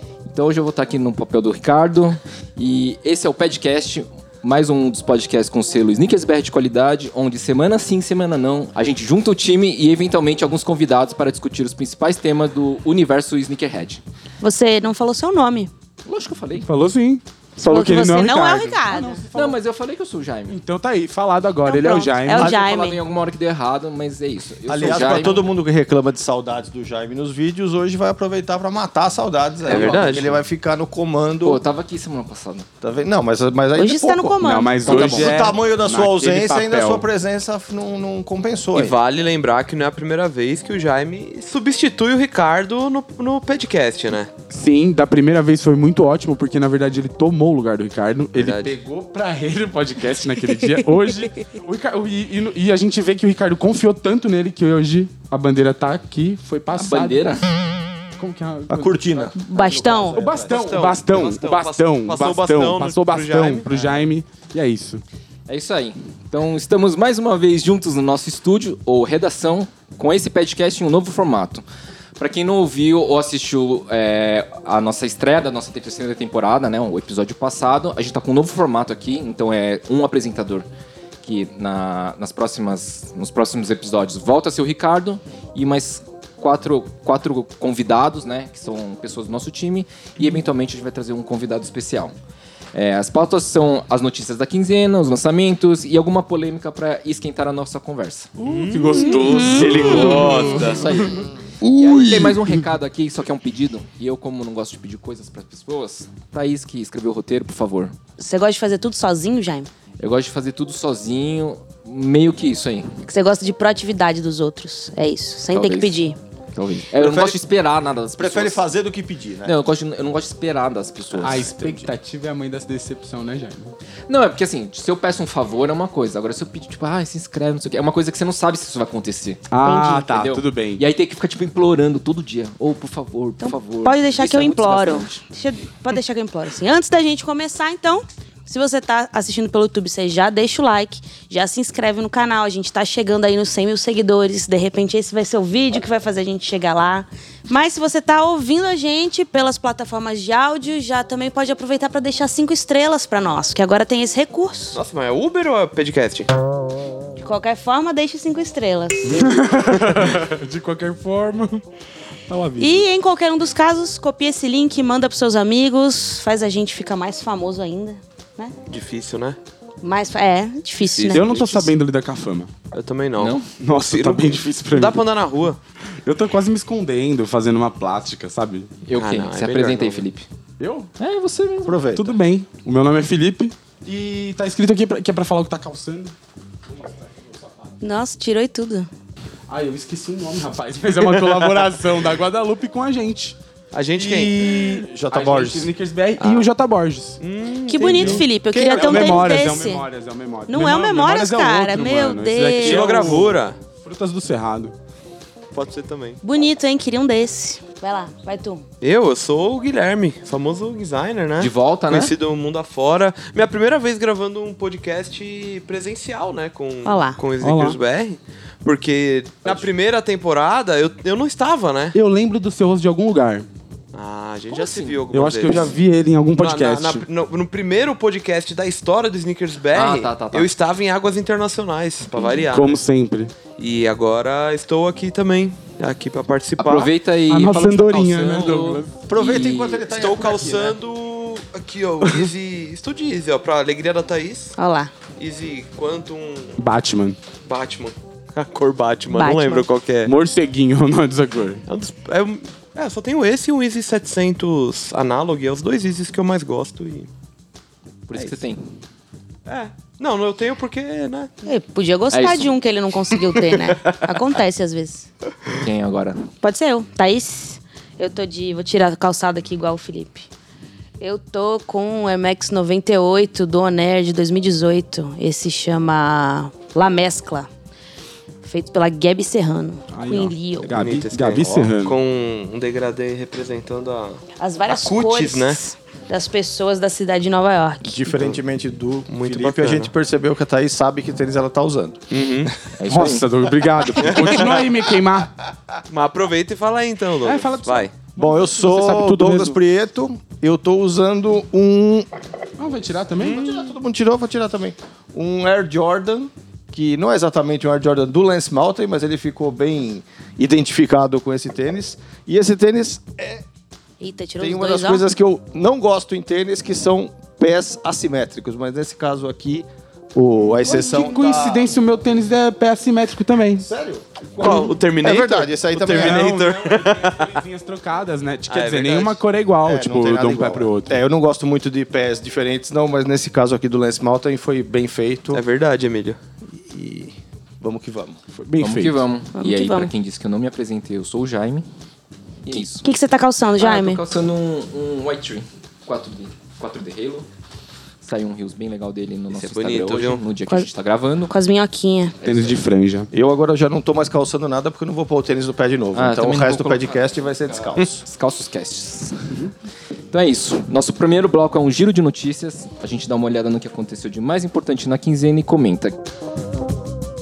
Então hoje eu vou estar aqui no papel do Ricardo e esse é o podcast. Mais um dos podcasts com selo Sneakersberg de qualidade, onde semana sim, semana não, a gente junta o time e eventualmente alguns convidados para discutir os principais temas do universo Sneakerhead. Você não falou seu nome. Lógico que eu falei. Falou sim. Falou que ele você não é o Ricardo. é o Ricardo. Não, mas eu falei que eu sou o Jaime. Então tá aí, falado agora. Então ele é o pronto, Jaime. é o Pode ter Jaime. falado em alguma hora que deu errado, mas é isso. Eu sou o Aliás, pra Jaime. todo mundo que reclama de saudades do Jaime nos vídeos, hoje vai aproveitar pra matar as É saudades. aí, ó, verdade. porque Ele vai ficar no comando. Pô, eu tava aqui semana passada. tá vendo? Não, mas, mas aí. Hoje tá está no pouco. comando. Não, mas Então tá hoje bom. Do é tamanho da sua naquele ausência, ainda a papel. sua presença não, não compensou. E aí. vale lembrar que não é a primeira vez que o Jaime substitui o Ricardo no, no podcast, né? Sim, da primeira vez foi muito ótimo, porque na verdade ele tomou o lugar do Ricardo. Ele Verdade. pegou pra ele o podcast naquele dia. Hoje, o Ricardo, e, e- e a gente vê que o Ricardo confiou tanto nele que hoje a bandeira tá aqui, foi passada. Bandeira? Como que é? A cortina. Bastão. O É bastão, Bastão, o bastão, o bastão, passou- passou o bastão, o bastão, bastão passou o pro bastão Jaime. pro Jaime. E é isso. É isso aí. Então estamos mais uma vez juntos no nosso estúdio ou redação com esse podcast em um novo formato. Pra quem não ouviu ou assistiu é, a nossa estreia da nossa terceira temporada, né, o episódio passado, a gente tá com um novo formato aqui, então é um apresentador que na- nas próximas, nos próximos episódios volta a ser o Ricardo e mais quatro, quatro convidados, né, que são pessoas do nosso time e eventualmente a gente vai trazer um convidado especial. É, as pautas são as notícias da quinzena, os lançamentos e alguma polêmica pra esquentar a nossa conversa. Hum. Que gostoso. Ele É isso aí. E aí, tem mais um recado aqui, só que é um pedido. E eu, como não gosto de pedir coisas pras pessoas, Thaís, que escreveu o roteiro, por favor. Você gosta de fazer tudo sozinho, Jaime? Eu gosto de fazer tudo sozinho, meio que isso aí, É que você gosta de proatividade dos outros. É isso. Sem ter que Talvez. pedir. talvez. É, eu não Prefere- gosto de esperar nada das pessoas. Prefere fazer do que pedir, né? Não, eu, gosto de- eu não gosto de esperar das pessoas. A expectativa é a mãe dessa decepção, né, Jaime? Não, é porque assim, se eu peço um favor é uma coisa. Agora, se eu pedir, tipo, ah, se inscreve, não sei o quê, é uma coisa que você não sabe se isso vai acontecer. Ah, tá, Entendeu? tudo bem. E aí tem que ficar, tipo, implorando todo dia. Ou, por favor, por favor. Então, Pode deixar Isso que eu é muito imploro. desgastante. Deixa- pode deixar que eu imploro. Assim, antes da gente começar, então, se você tá assistindo pelo YouTube, você já deixa o like, já se inscreve no canal. A gente tá chegando aí nos 100 mil seguidores. De repente, esse vai ser o vídeo que vai fazer a gente chegar lá. Mas se você tá ouvindo a gente pelas plataformas de áudio, já também pode aproveitar para deixar cinco estrelas para nós, que agora tem esse recurso. Nossa, mas é Uber ou é podcast? De qualquer forma, deixe cinco estrelas. De qualquer forma, tá uma vida. E em qualquer um dos casos, copia esse link, manda pros seus amigos, faz a gente ficar mais famoso ainda, né? Difícil, né? Mas é difícil, né? Eu não tô sabendo lidar com a fama. Eu também não. Não? Nossa, tá bem difícil pra mim. Dá pra andar na rua. Eu tô quase me escondendo, fazendo uma plástica, sabe? Eu Ah, quem? não, é Se melhor apresenta aí, não. Felipe. Eu? É, você mesmo. Aproveita. Tudo bem. O meu nome é Felipe e tá escrito aqui pra- que é pra falar o que tá calçando. Nossa, tirou e tudo. Ah, eu esqueci o nome, rapaz. Mas é uma colaboração da Guadalupe com a gente. Ah. A gente quem? E... J. A tá Borges. gente, Snickers BR É, e o J. Borges. que bonito, Felipe. Eu Quem queria é? ter um é o Memórias, tênis desse. É o Memórias, é o Memórias. Não é o Memórias, cara, meu Esse daqui Deus. é o Xilogravura. Frutas do Cerrado. Pode ser também. bonito, hein? Queria um desse. Vai lá, vai tu. Eu, eu sou o Guilherme, famoso designer, né? De Tá, volta, né? Conhecido mundo afora. Minha primeira vez gravando um podcast presencial, né? Com, Olá. com o Sneakers BR. Porque na primeira temporada eu, eu não estava, né? Eu lembro do seu rosto de algum lugar. Ah, a gente já assim? se viu algumas Eu acho que eu vezes. já vi ele em algum Na- podcast. na- na- no, no primeiro podcast da história do Sneakers BR, Ah, tá, tá, tá. eu estava em águas internacionais, pra variar. Como sempre. E agora estou aqui também, aqui pra participar. Aproveita e A nossa fala o que tá andorinha, calçando. né, Douglas? Aproveita E- enquanto ele tá em Estou aqui, né? calçando aqui, ó, o Easy Estúdio Easy, ó, pra alegria da Thaís. Olha lá. Easy um Quantum Batman. Batman. A cor Batman, Batman. não lembro qual que é. Morceguinho é o nome dessa cor. É, um dos- é um- é, só tenho esse e o Easy 700 Analog, é os dois Easys que eu mais gosto e... Por isso que você tem. É, não, não eu tenho porque, né... Ele podia É gostar isso. de um que ele não conseguiu ter, né? Acontece às vezes. Quem agora? Pode ser eu. Thaís, eu tô de. Vou tirar a calçada aqui igual o Felipe. Eu tô com o MX98 do Oner de 2018. Esse chama La Mescla. Feito pela Gabi Serrano. com Leo. Gabi, Bonito esse Gabi negócio. Serrano. Com um degradê representando a. As várias A cutis, cores né? das pessoas da cidade de Nova York. Diferentemente do Muito Felipe, bacana. a gente percebeu que a Thaís sabe que tênis ela tá usando. É isso aí. Nossa, Doug, obrigado. Continua aí me queimar. Mas aproveita e fala aí então, Douglas. É, fala do seu. Vai. Bom, eu sou Você sabe tudo Douglas mesmo. Prieto, eu tô usando um... Ah, vai tirar também? Vou tirar, todo mundo tirou, vou tirar também. Um Air Jordan, que não é exatamente um Air Jordan do Lance Mountain, mas ele ficou bem identificado com esse tênis. E esse tênis Eita, tirou Tem os uma dois, das ó. coisas que eu não gosto em tênis, que são pés assimétricos, mas nesse caso aqui, o, a exceção. que coincidência, o meu tênis é pé assimétrico também. da- Sério? Qual? O É Terminator? verdade, esse aí o também é. Terminator. Coisinhas trocadas, né? Quer Ah, é dizer, verdade. nenhuma cor é igual, É, não tipo, tem de nada um igual, pé pro né? outro. É, eu não gosto muito de pés diferentes, não, mas nesse caso aqui do Lance Mountain foi bem feito. É verdade, Emílio. E vamos que vamos. Foi Bem Vamos feito. que vamos. Vamos e que aí, pra vamos. quem disse que eu não me apresentei, eu sou o Jaime. E é isso. O que, que você tá calçando, Ah, eu Jaime? tô calçando um, um White Tree 4D, 4D Halo. Saiu um rios bem legal dele no nosso é Instagram bonito, hoje, viu? no dia que a Quase- gente tá gravando. Com as minhoquinhas. Tênis de franja. Eu agora já não tô mais calçando nada porque eu não vou pôr o tênis no pé de novo. Ah, eu então o também não resto do vou colocar. podcast vai ser descalço. Descalços Casts. Então é isso. Nosso primeiro bloco é um giro de notícias. A gente dá uma olhada no que aconteceu de mais importante na quinzena e comenta.